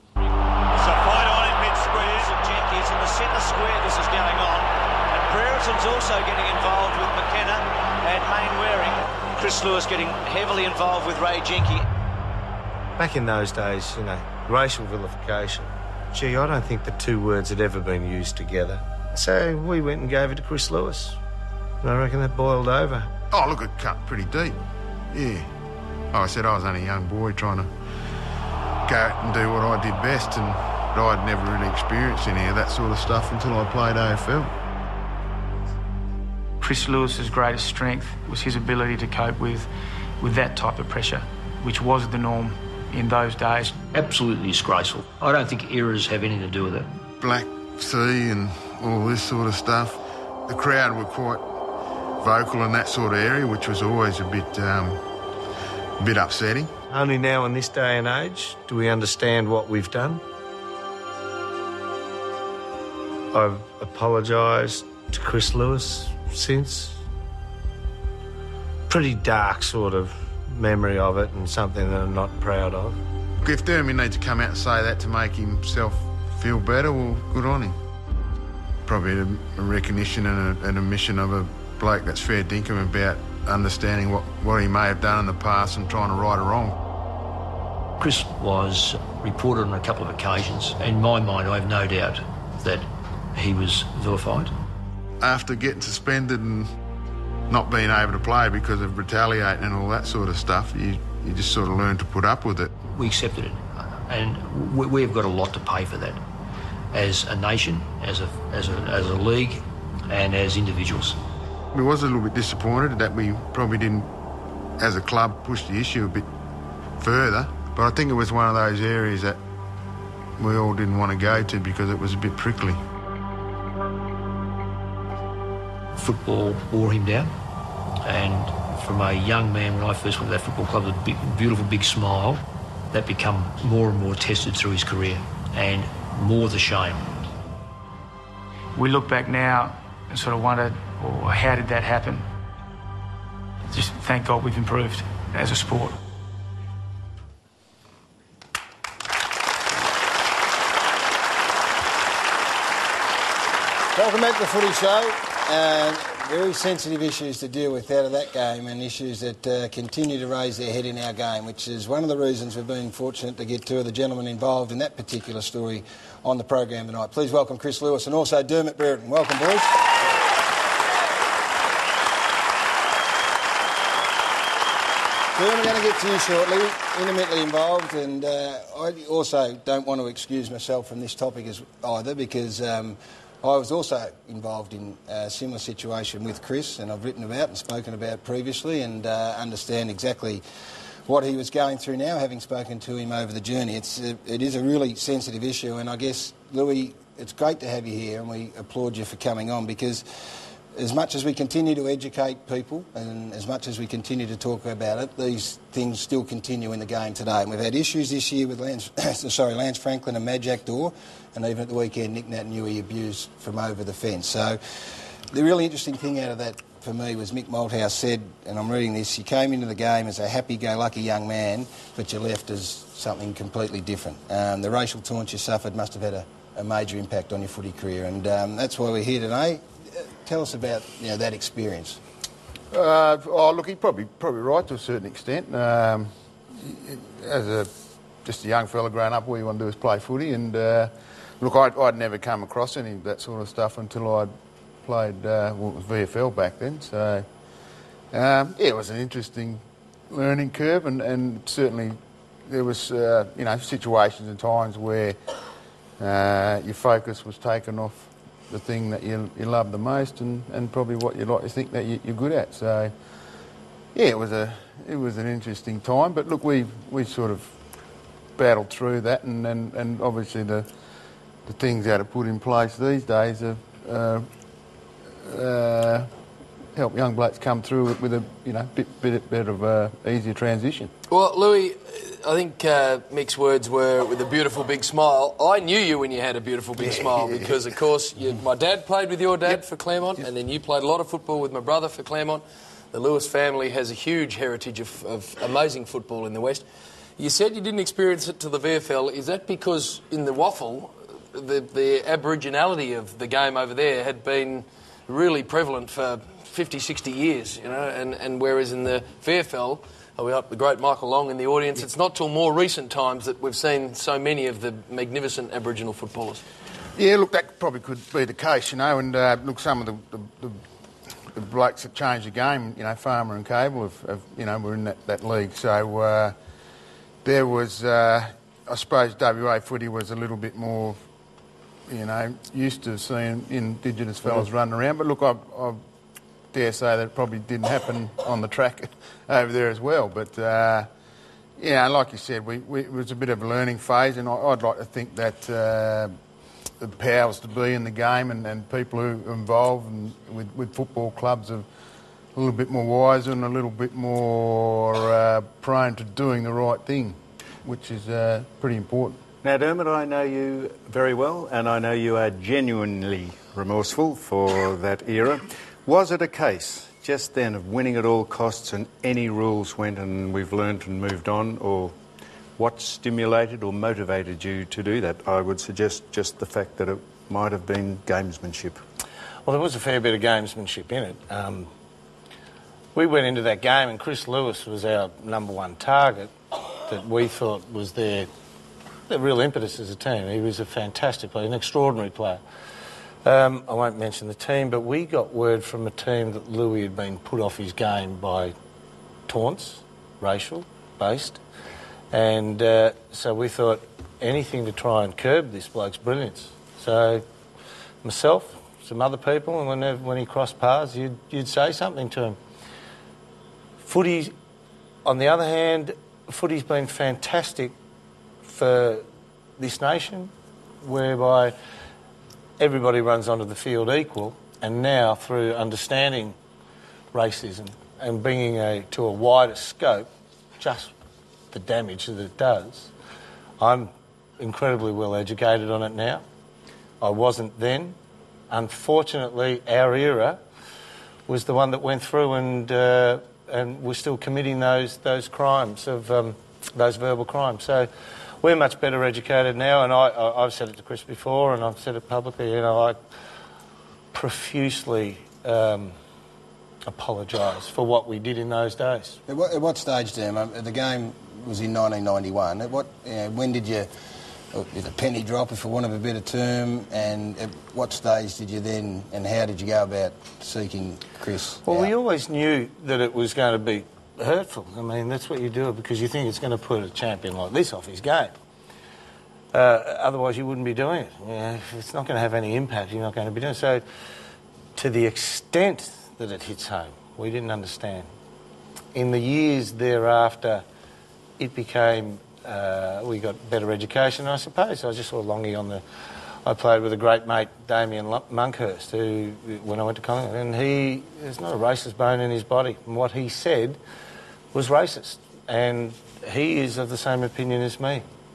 It's a fight on in mid square. St Jenkins in the centre square. This is going on, and Brereton's also getting involved with McKenna and Mainwaring. Chris Lewis getting heavily involved with Ray Jencke. Back in those days, you know, racial vilification. Gee, I don't think the two words had ever been used together. So we went and gave it to Chris Lewis. And I reckon that boiled over. Oh, look, it cut pretty deep. Yeah. Like I said, I was only a young boy trying to go out and do what I did best, and but I'd never really experienced any of that sort of stuff until I played AFL. Chris Lewis's greatest strength was his ability to cope with, with that type of pressure, which was the norm in those days. Absolutely disgraceful. I don't think eras have anything to do with it. Black Sea and all this sort of stuff. The crowd were quite vocal in that sort of area, which was always a bit, um, a bit upsetting. Only now in this day and age do we understand what we've done. I've apologised to Chris Lewis since. Pretty dark sort of memory of it and something that I'm not proud of. If Dermy needs to come out and say that to make himself feel better, well, good on him. Probably a, a recognition and a, an admission of a bloke that's fair dinkum about understanding what, what he may have done in the past and trying to right a wrong. Chris was reported on a couple of occasions. In my mind, I have no doubt that he was vilified. After getting suspended and not being able to play because of retaliating and all that sort of stuff, you, you just sort of learn to put up with it. We accepted it, and we, we've got a lot to pay for that as a nation, as a, as a, as a league, and as individuals. We was a little bit disappointed that we probably didn't, as a club, push the issue a bit further. But I think it was one of those areas that we all didn't want to go to because it was a bit prickly. Football wore him down, and from a young man when I first went to that football club a big, beautiful big smile, that become more and more tested through his career, and more the shame. We look back now and sort of wonder, well, how did that happen? Just thank God we've improved as a sport. Welcome back to the Footy Show. Uh, very sensitive issues to deal with out of that game and issues that uh, continue to raise their head in our game, which is one of the reasons we've been fortunate to get two of the gentlemen involved in that particular story on the program tonight. Please welcome Chris Lewis and also Dermott Brereton. Welcome, boys. I'm going to get to you shortly. Intimately involved, and uh, I also don't want to excuse myself from this topic as either because um, I was also involved in a similar situation with Chris, and I've written about and spoken about previously, and uh, understand exactly what he was going through now, having spoken to him over the journey. It's a, it is a really sensitive issue, and I guess Louis, it's great to have you here, and we applaud you for coming on because as much as we continue to educate people and as much as we continue to talk about it, these things still continue in the game today. And we've had issues this year with Lance, sorry, Lance Franklin and Majak Daw, and even at the weekend, Nick Naitanui abused from over the fence. So the really interesting thing out of that for me was Mick Malthouse said, and I'm reading this, you came into the game as a happy-go-lucky young man, but you left as something completely different. Um, the racial taunts you suffered must have had a, a major impact on your footy career, and um, that's why we're here today. Tell us about you know, that experience. Uh, oh, look, he's probably probably right to a certain extent. Um, as a just a young fella growing up, all you want to do is play footy, and uh, look, I'd, I'd, never come across any of that sort of stuff until I'd played uh, well, VFL back then. So um, yeah, it was an interesting learning curve, and, and certainly there was uh, you know situations and times where uh, your focus was taken off the thing that you, you love the most and, and probably what you like to think that you, you're good at. So, yeah, it was a it was an interesting time. But look, we we sort of battled through that, and, and, and obviously the the things that are put in place these days are. Uh, uh, help young blokes come through with a you know bit bit, bit of a easier transition. Well, Louis, I think uh, Mick's words were with a beautiful big smile. I knew you when you had a beautiful big smile because, of course, you, my dad played with your dad Yep. for Claremont, and then you played a lot of football with my brother for Claremont. The Lewis family has a huge heritage of, of amazing football in the West. You said you didn't experience it to the VFL. Is that because in the WAFL, the, the aboriginality of the game over there had been really prevalent for 50, 60 years, you know, and, and whereas in the VFL, oh, we got the great Michael Long in the audience, it's not till more recent times that we've seen so many of the magnificent Aboriginal footballers. Yeah, look, that probably could be the case, you know. And uh, look, some of the, the, the, the blokes that changed the game, you know, Farmer and Cable, have, have you know, were in that, that league. So uh, there was, uh, I suppose, WA footy was a little bit more, you know, used to seeing Indigenous fellas running around. But look, I, I dare say that probably didn't happen on the track over there as well. But uh, yeah, like you said, we, we, it was a bit of a learning phase, and I, I'd like to think that uh, the powers to be in the game and, and people who are involved and with, with football clubs are a little bit more wiser and a little bit more uh, prone to doing the right thing, which is uh, pretty important. Now, Dermott, I know you very well, and I know you are genuinely remorseful for that era. Was it a case just then of winning at all costs and any rules went and we've learned and moved on, or what stimulated or motivated you to do that? I would suggest just the fact that it might have been gamesmanship. Well, there was a fair bit of gamesmanship in it. Um, we went into that game, and Chris Lewis was our number one target that we thought was their, their real impetus as a team. He was a fantastic player, an extraordinary player. Um, I won't mention the team, but we got word from a team that Louis had been put off his game by taunts, racial based, and uh, so we thought anything to try and curb this bloke's brilliance. So myself, some other people, and whenever, when he crossed paths, you'd, you'd say something to him. Footy, on the other hand, footy's been fantastic for this nation, whereby everybody runs onto the field equal, and now through understanding racism and bringing a, to a wider scope just the damage that it does, I'm incredibly well educated on it now. I wasn't then. Unfortunately, our era was the one that went through and uh, and we're still committing those those crimes of um, those verbal crimes. So we're much better educated now, and I, I've said it to Chris before, and I've said it publicly. You know, I profusely um, apologise for what we did in those days. At what, at what stage, Dan? um, The game was in 1991. At what? You know, when did you? Did a penny drop, if for want of a better term? And at what stage did you then? And how did you go about seeking Chris? Well, we always knew that it was going to be hurtful. I mean, that's what you do because you think it's going to put a champion like this off his game. Uh, otherwise, you wouldn't be doing it. You know, it's not going to have any impact, you're not going to be doing it. So, to the extent that it hits home, we didn't understand. In the years thereafter, it became uh, we got better education, I suppose. I just saw Longy on the. I played with a great mate, Damian Monkhorst, who when I went to Collingwood, and he there's not a racist bone in his body. And what he said was racist, and he is of the same opinion as me.